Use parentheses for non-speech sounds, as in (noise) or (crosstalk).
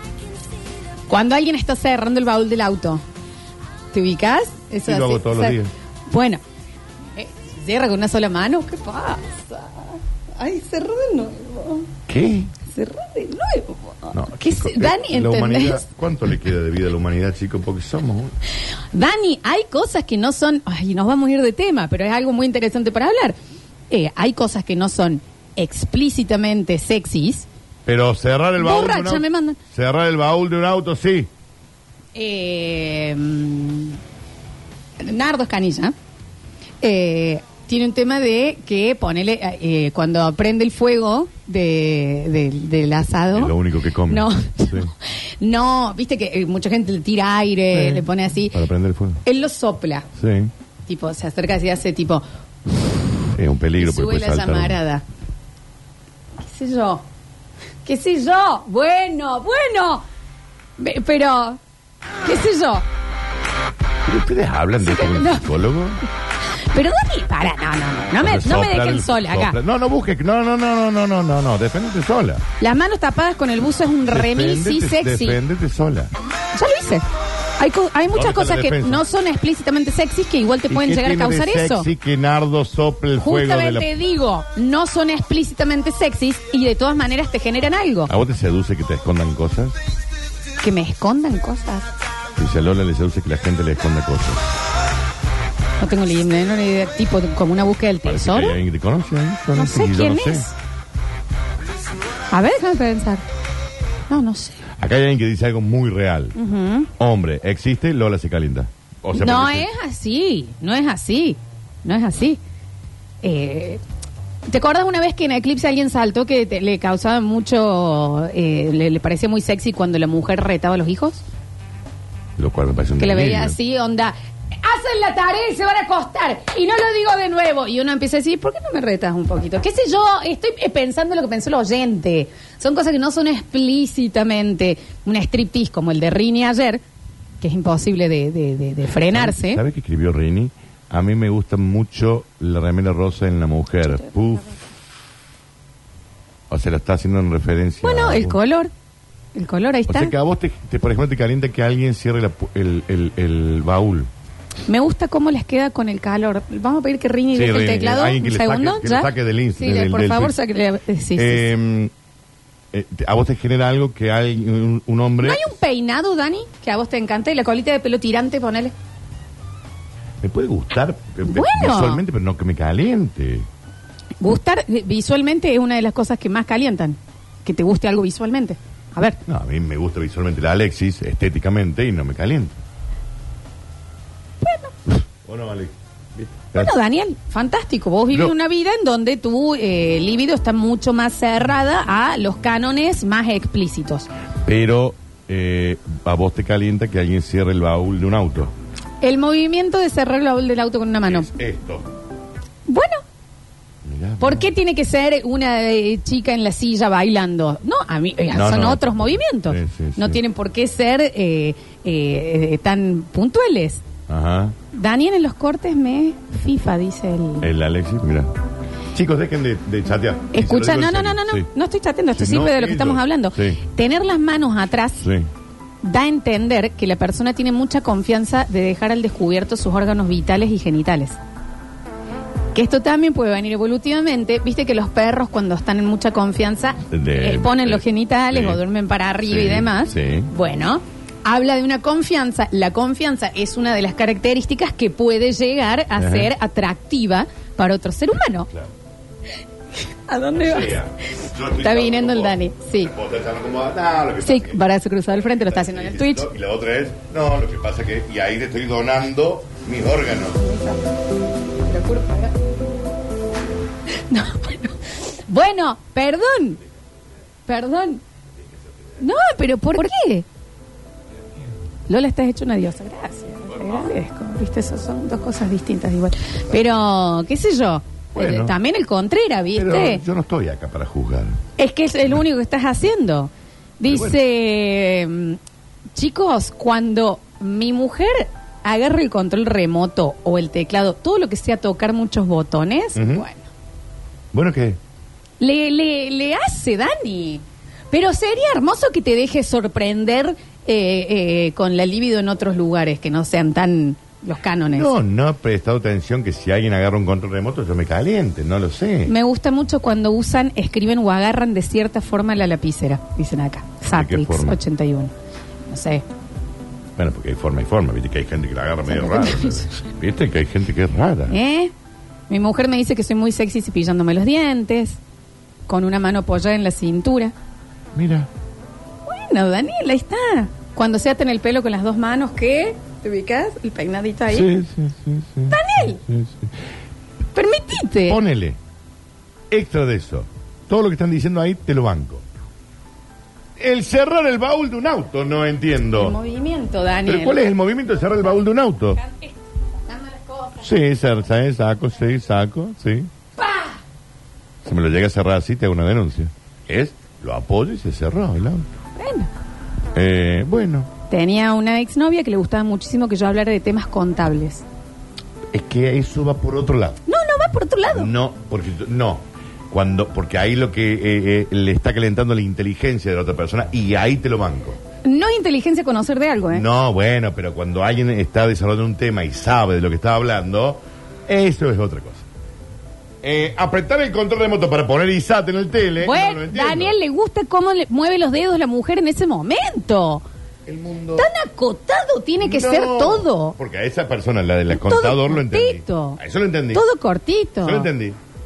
cuando alguien está cerrando el baúl del auto, ¿te ubicas? Eso Sí, lo así, hago todos los cer- días. Bueno, eh, cierra con una sola mano. ¿Qué pasa? Ay, cerró de nuevo. ¿Qué? Cerró de nuevo. No, ¿Qué chicos, eh, se- Dani, la ¿entendés? humanidad, ¿Cuánto le queda de vida a la humanidad, chicos? Porque somos. Dani, hay cosas que no son, ay, nos vamos a ir de tema, pero es algo muy interesante para hablar. Eh, hay cosas que no son explícitamente sexys. Pero cerrar el baúl. de un Borracha, auto- me mandan. Cerrar el baúl de un auto, sí. Eh, mm, Nardo Escanilla eh, tiene un tema de que ponele eh, cuando prende el fuego de, del- del asado. Es lo único que come. No, Sí. (laughs) no, viste que eh, mucha gente le tira aire, Sí. le pone así. Para prender el fuego. Él lo sopla, Sí. tipo, se acerca y hace tipo, Es un peligro porque sube puede la saltar. llamarada. ¿Qué sé yo? ¿Qué sé yo? Bueno, bueno. Ve- Pero, ¿qué sé yo? ¿Pero ustedes hablan de esto con No. un psicólogo? Pero Dani, para, no, no, no, no me, no me Soplar dejen el- sola acá. sopla- No, no busques. No, no, no, no, no, no, no, no. Deféndete sola. Las manos tapadas con el buzo es un remisi Deféndete- sexy. Deféndete sola. Ya lo hice. Hay, co- hay muchas está la cosas que defensa? no son explícitamente sexys que igual te ¿Y pueden qué llegar a tiene de causar eso. sexy que Nardo sople el fuego de Justamente la... digo, no son explícitamente sexys y de todas maneras te generan algo. ¿A vos te seduce que te escondan cosas? Que me escondan cosas. Dice a Lola le seduce que la gente le esconda cosas. No tengo ni idea, no ni idea, tipo como una búsqueda del Parece que hay tesoro. alguien que te conoce. ¿eh? Yo No sé y yo quién no sé. es. A ver, déjame pensar. No, no sé. Acá hay alguien que dice algo muy real. Hombre, existe, Lola se calienta. O sea, no ¿eh? porque- es así, no es así, no es así. Eh, ¿Te acuerdas una vez que en Eclipse alguien saltó que te- le causaba mucho, eh, le, le parecía muy sexy cuando la mujer retaba a los hijos? Lo cual me parece un Que la veía delirio. así, onda, hacen la tarea y se van a acostar, y no lo digo de nuevo. Y uno empieza a decir, ¿por qué no me retas un poquito? ¿Qué sé yo? Estoy eh, pensando lo que pensó el oyente. Son cosas que no son explícitamente un striptease como el de Rini ayer, que es imposible de, de- de- de frenarse. ¿Sabes qué escribió Rini? A mí me gusta mucho la remera rosa en la mujer. Puf. O sea, la está haciendo en referencia. Bueno, a- el color. El color, ahí O está. sea, que a vos, te, te- por ejemplo, te calienta que alguien cierre la pu- el, el- el baúl. Me gusta cómo les queda con el calor. Vamos a pedir que Rini Sí, deje el Rini, teclado. alguien Un que le segundo, saque- que ¿ya? le saque del ins- Sí, del- le- por del favor, Twitch. sáquele- eh, sí, sí, sí. Eh, eh, te- a vos te genera algo que hay un, un hombre... ¿No hay un peinado, Dani, que a vos te encanta y la colita de pelo tirante, ponele? Me puede gustar eh, Bueno. visualmente, pero no que me caliente. Gustar eh, visualmente es una de las cosas que más calientan. Que te guste algo visualmente. A ver, No, a mí me gusta visualmente la Alexis, estéticamente, y no me calienta. Bueno. Alex. bueno, Daniel, fantástico. Vos vivís No. una vida en donde tu eh, libido está mucho más cerrada a los cánones más explícitos. Pero eh, a vos te calienta que alguien cierre el baúl de un auto. El movimiento de cerrar el baúl del auto con una mano. Es esto. Bueno, Mirá, ¿Por mirá. qué tiene que ser una eh, chica en la silla bailando? No, a mí eh, No, son no. otros movimientos. Sí, sí, no sí. tienen por qué ser eh, eh, tan puntuales. Ajá. Daniel en los cortes me FIFA, dice él. El Alexis, mira. Chicos, dejen de, de chatear. Escucha, Y se lo digo no, en no, no, serio. no, no, Sí. no estoy chateando, esto Sí, sirve no, de lo que estamos ellos. hablando. Sí. Tener las manos atrás Sí. da a entender que la persona tiene mucha confianza de dejar al descubierto sus órganos vitales y genitales. Que esto también puede venir evolutivamente. Viste que los perros cuando están en mucha confianza De- exponen los de- genitales sí. o duermen para arriba Sí, y demás. sí. Bueno, habla de una confianza. La confianza es una de las características que puede llegar a Ajá. ser atractiva para otro ser humano. Claro. ¿A dónde vas? Sea, yo (laughs) estoy Está viniendo hablando el con Dani, vos. sí. Vos estás hablando con vos, no, lo que Sí, pasa es que- para su cruzado al frente lo está haciendo en el Twitch. Y la otra es, no, lo que pasa es que, y ahí te estoy donando mis órganos. No, bueno. Bueno, perdón. Perdón. No, pero ¿por qué? Lola, estás hecho una diosa. Gracias. Te agradezco. Viste, eso son dos cosas distintas igual. Pero, qué sé yo. Bueno. Eh, También el Contrera, ¿viste? Pero yo no estoy acá para juzgar. Es que es el único que estás haciendo. Dice, mm, chicos, cuando mi mujer agarra el control remoto o el teclado, todo lo que sea tocar muchos botones, Ujú. bueno, Bueno, ¿qué? le, le, le hace, Dani. Pero sería hermoso que te dejes sorprender eh, eh, con la libido en otros lugares que no sean tan los cánones. No, no he prestado atención que si alguien agarra un control remoto yo me caliente, no lo sé. Me gusta mucho cuando usan, escriben o agarran de cierta forma la lapicera, dicen acá. Satrix forma? 81. No sé. Bueno, porque hay forma y forma, viste que hay gente que la agarra medio raro. Viste que hay gente que es rara. ¿Eh? Mi mujer me dice que soy muy sexy cepillándome los dientes, con una mano apoyada en la cintura. Mira, Bueno, Daniel, ahí está. Cuando se aten el pelo con las dos manos, ¿qué? ¿Te ubicas? El peinadito ahí. sí, sí, sí, sí. Daniel, Sí, sí. permitite. Ponele extra de eso. Todo lo que están diciendo ahí te lo banco. El cerrar el baúl de un auto, no El entiendo. movimiento, Daniel. ¿Pero cuál es el movimiento de cerrar el baúl de un auto? Dame las cosas. Sí, cer- sa- saco, sí, saco, sí. Si me lo llega a cerrar así, te hago una denuncia. Es, lo apoyo y se cerró el auto. Bueno. Eh, bueno, Tenía una exnovia que le gustaba muchísimo que yo hablara de temas contables. es que eso va por otro lado. No, no, va por otro lado. No, porque yo- no. Cuando, porque ahí lo que eh, eh, le está calentando la inteligencia de la otra persona y ahí te lo banco. No es inteligencia conocer de algo, ¿eh? No, bueno, pero cuando alguien está desarrollando un tema y sabe de lo que está hablando, eso es otra cosa. Eh, apretar el control remoto para poner ISAT en el tele. eh, no Bueno, lo entiendo. Daniel le gusta cómo le mueve los dedos la mujer en ese momento. El mundo. Tan acotado tiene que No, ser todo. Porque a esa persona, la del Todo contador, lo entendí. cortito. A eso lo entendí. Todo cortito. Eso lo entendí.